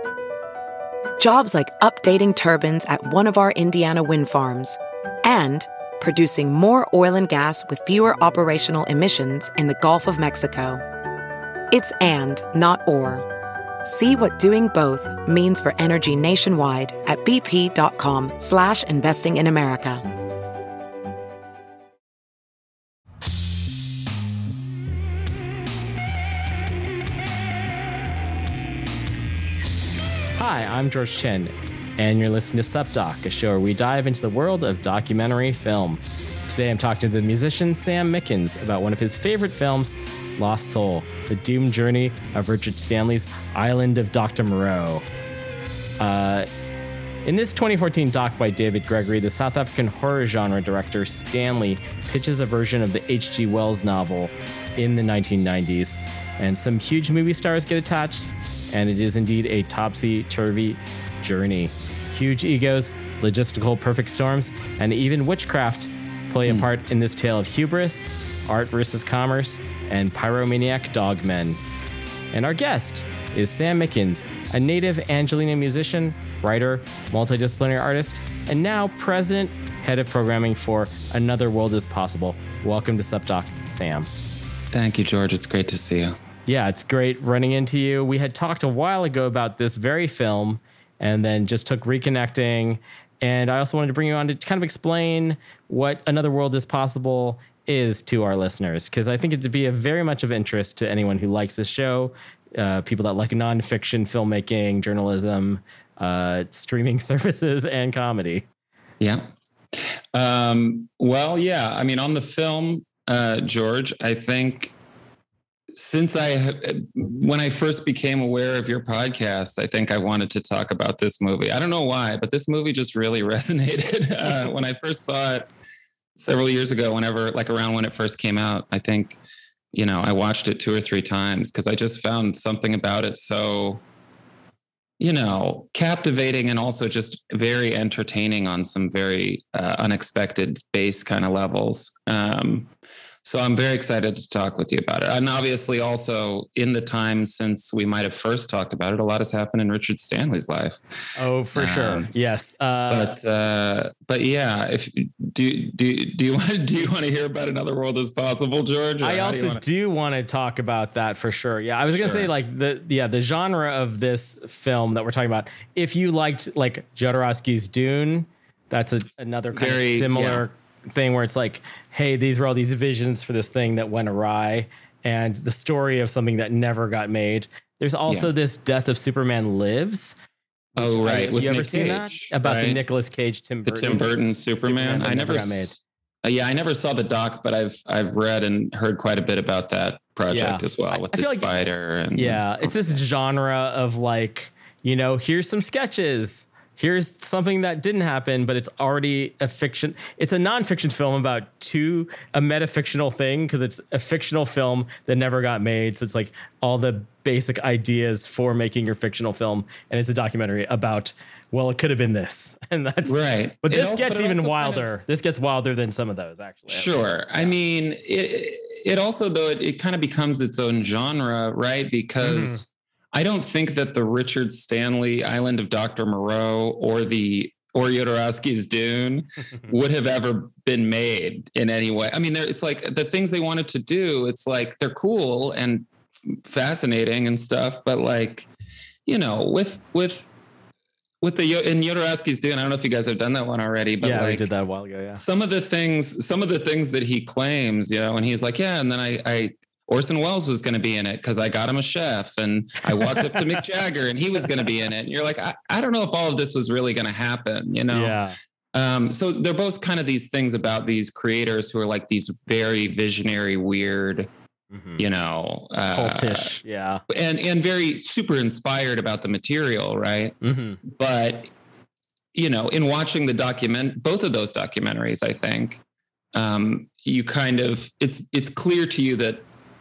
Jobs like updating turbines at one of our Indiana wind farms and producing more oil and gas with fewer operational emissions in the Gulf of Mexico. It's and, not or. See what doing both means for energy nationwide at bp.com slash investing in America. Hi, I'm George Chen, and you're listening to Sup Doc, a show where we dive into the world of documentary film. Today I'm talking to the musician Sam Mickens about one of his favorite films, Lost Soul, the doomed journey of Richard Stanley's Island of Dr. Moreau. Uh, in this 2014 doc by David Gregory, the South African horror genre director Stanley pitches a version of the H.G. Wells novel in the 1990s, and some huge movie stars get attached, and it is indeed a topsy turvy journey. Huge egos, logistical perfect storms, and even witchcraft play a hmm. part in this tale of hubris, art versus commerce, and pyromaniac dogmen. And our guest is Sam Mickens, a native Angeleno musician, writer, multidisciplinary artist, and now president, head of programming for Another World is Possible. Welcome to Sup Doc, Sam. Thank you, George. It's great to see you. Yeah, it's great running into you. We had talked a while ago about this very film and then just took reconnecting. And I also wanted to bring you on to kind of explain what Another World is Possible is to our listeners, because I think it'd be a very much of interest to anyone who likes this show, uh, people that like nonfiction filmmaking, journalism, uh, streaming services, and comedy. Yeah. Um, well, yeah. I mean, on the film, uh, George, I think since I, when I first became aware of your podcast, I think I wanted to talk about this movie. I don't know why, but this movie just really resonated. Uh, when I first saw it several years ago, whenever, like around when it first came out, I think, you know, I watched it two or three times because I just found something about it so, you know, captivating and also just very entertaining on some very uh, unexpected base kind of levels. Um, so I'm very excited to talk with you about it. And obviously, also in the time since we might have first talked about it, a lot has happened in Richard Stanley's life. Oh, for um, sure. Yes. Uh, but uh, but yeah, if do do do you want do you want to hear about another world is possible, George? I also do, wanna... do want to talk about that for sure. Yeah, I was gonna say like the yeah the genre of this film that we're talking about. If you liked like Jodorowsky's Dune, that's a, another kind Very, of similar. Yeah thing where it's like, hey, these were all these visions for this thing that went awry, and the story of something that never got made. There's also yeah. this Death of Superman Lives. Oh right, With you ever Nick seen Cage, that about right? the Nicolas Cage Tim Burton? The Tim Burton Superman. Superman I never got made. Uh, yeah, I never saw the doc, but I've I've read and heard quite a bit about that project yeah. as well with I, the spider like, and yeah, it's this genre of like you know here's some sketches here's something that didn't happen, but it's already a fiction. It's a nonfiction film about two a metafictional thing because it's a fictional film that never got made. So it's like all the basic ideas for making your fictional film, and it's a documentary about. Well, it could have been this, and that's right. But this also, gets but even wilder. Kind of, this gets wilder than some of those, actually. Sure. I mean, it. It also though it, it kind of becomes its own genre, right? Because. Mm-hmm I don't think that the Richard Stanley Island of Dr. Moreau or the or Jodorowsky's Dune would have ever been made in any way. I mean, it's like the things they wanted to do. It's like they're cool and fascinating and stuff, but like, you know, with with with the in Jodorowsky's Dune, I don't know if you guys have done that one already, but yeah, like, we did that a while ago. Yeah, some of the things, some of the things that he claims, you know, and he's like, yeah, and then I I Orson Welles was going to be in it because I got him a chef and I walked up to Mick Jagger and he was going to be in it. And you're like, I, I don't know if all of this was really going to happen, you know? Yeah. Um, so they're both kind of these things about these creators who are like these very visionary, weird, mm-hmm. you know, uh, cultish, yeah, and and very super inspired about the material, right? Mm-hmm. But you know, in watching the document, both of those documentaries, I think um, you kind of it's it's clear to you that